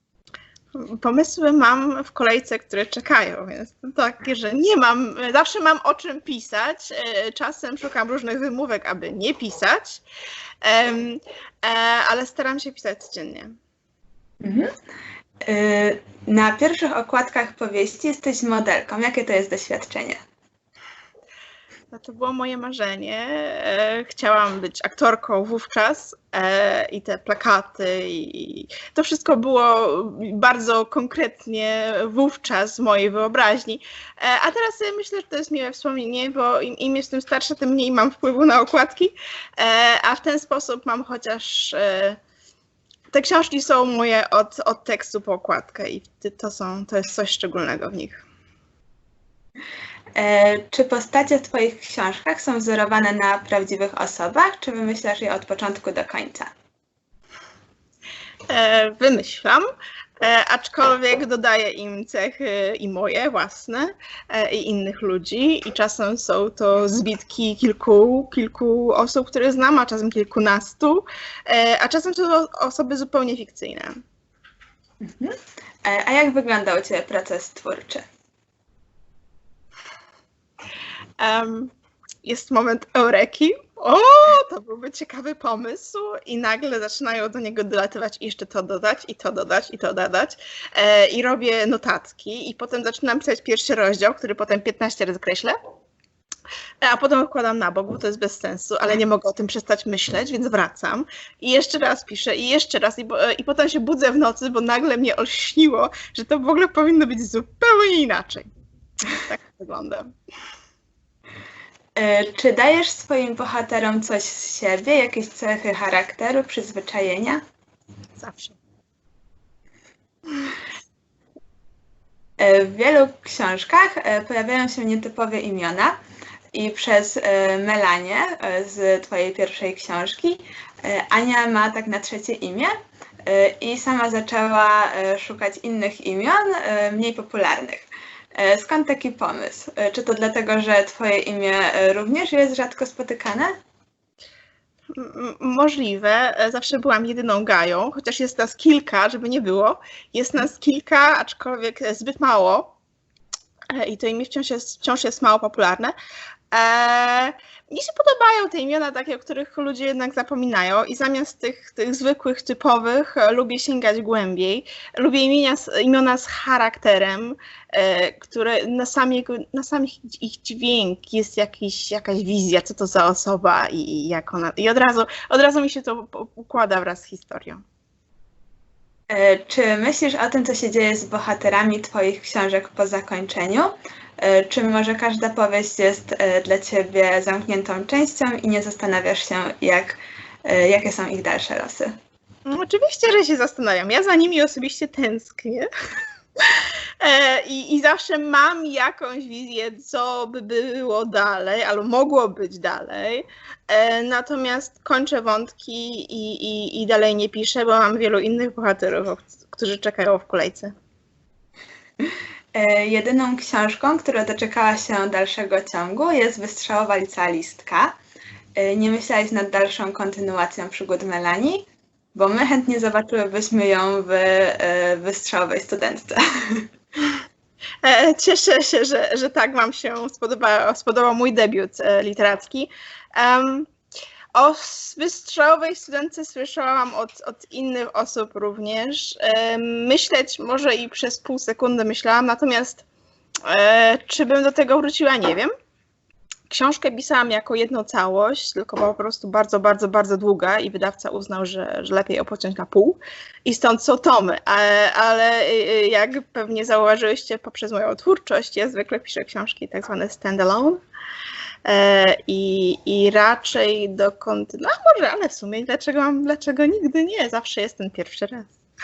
Pomysły mam w kolejce, które czekają, więc to takie, że nie mam, zawsze mam o czym pisać. e, Czasem szukam różnych wymówek, aby nie pisać, ale staram się pisać codziennie. Mhm. Na pierwszych okładkach powieści jesteś modelką. Jakie to jest doświadczenie? No to było moje marzenie. E, Chciałam być aktorką wówczas e, i te plakaty i to wszystko było bardzo konkretnie wówczas w mojej wyobraźni. E, A teraz myślę, że to jest miłe wspomnienie, bo im, jestem starsza, tym mniej mam wpływu na okładki, a w ten sposób mam chociaż te książki są moje od, od tekstu po okładkę i to, są, to jest coś szczególnego w nich. E, Czy postacie w Twoich książkach są wzorowane na prawdziwych osobach, czy wymyślasz je od początku do końca? e, wymyślam, aczkolwiek dodaję im cechy i moje własne e, i innych ludzi i czasem są to zbitki kilku, kilku osób, które znam, a czasem kilkunastu, e, a czasem są to osoby zupełnie fikcyjne. E, A jak wyglądał u Ciebie proces twórczy? Em, jest moment eureki. O, to byłby ciekawy pomysł i nagle zaczynają do niego dolatywać i jeszcze to dodać, i to dodać, i to dodać. E, I robię notatki i potem zaczynam pisać pierwszy rozdział, który potem 15 razy kreślę. E, A potem odkładam na bok, bo to jest bez sensu, ale nie mogę o tym przestać myśleć, więc wracam i jeszcze raz piszę i jeszcze raz i, bo, i potem się budzę w nocy, bo nagle mnie olśniło, że to w ogóle powinno być zupełnie inaczej. Tak wygląda. E, Czy dajesz swoim bohaterom coś z siebie, jakieś cechy charakteru, przyzwyczajenia? Zawsze. E, W wielu książkach e, pojawiają się nietypowe imiona i przez e, Melanię e, z Twojej pierwszej książki Ania ma tak na trzecie imię i sama zaczęła szukać innych imion, mniej popularnych. E, Skąd taki pomysł? E, Czy to dlatego, że Twoje imię e, również jest rzadko spotykane? Możliwe. Zawsze byłam jedyną Gają, chociaż jest nas kilka, żeby nie było. Jest nas kilka, aczkolwiek zbyt mało. I to imię wciąż jest, wciąż jest mało popularne. E, mi się podobają te imiona takie, o których ludzie jednak zapominają i zamiast tych, tych zwykłych, typowych e, lubię sięgać głębiej. Lubię imienia, imiona z charakterem, e, które na sam, jego, na sam ich, dźwięk jest jakiś, jakaś wizja, co to za osoba i, i jak ona. I od razu, od razu mi się to układa wraz z historią. E, Czy myślisz o tym, co się dzieje z bohaterami Twoich książek po zakończeniu? E, Czy może każda powieść jest e, dla Ciebie zamkniętą częścią i nie zastanawiasz się, jak, jakie są ich dalsze losy? No, oczywiście, że się zastanawiam. Ja za nimi osobiście tęsknię. E, I, I zawsze mam jakąś wizję, co by było dalej, albo mogło być dalej. E, Natomiast kończę wątki i, i, i dalej nie piszę, bo mam wielu innych bohaterów, którzy czekają w kolejce. E, Jedyną książką, która doczekała się dalszego ciągu jest Wystrzałowa licealistka. Nie myślałeś nad dalszą kontynuacją przygód Melanii? Bo my chętnie zobaczyłybyśmy ją w Wystrzałowej studentce. E, Cieszę się, że, że tak Wam się spodoba, spodobał mój debiut e, literacki. Em, o wystrzałowej studentce słyszałam od, od innych osób również. Em, myśleć może i przez pół sekundy myślałam, natomiast e, czy bym do tego wróciła, nie wiem. Książkę pisałam jako jedną całość, tylko po prostu bardzo, bardzo, bardzo długa i wydawca uznał, że, że lepiej ją pociąć na pół. I stąd są tomy, ale, ale y, y, jak pewnie zauważyłyście poprzez moją twórczość, ja zwykle piszę książki tak zwane standalone. E, I, I raczej do. A może, ale w sumie dlaczego, mam, dlaczego nigdy nie? Zawsze jest ten pierwszy raz.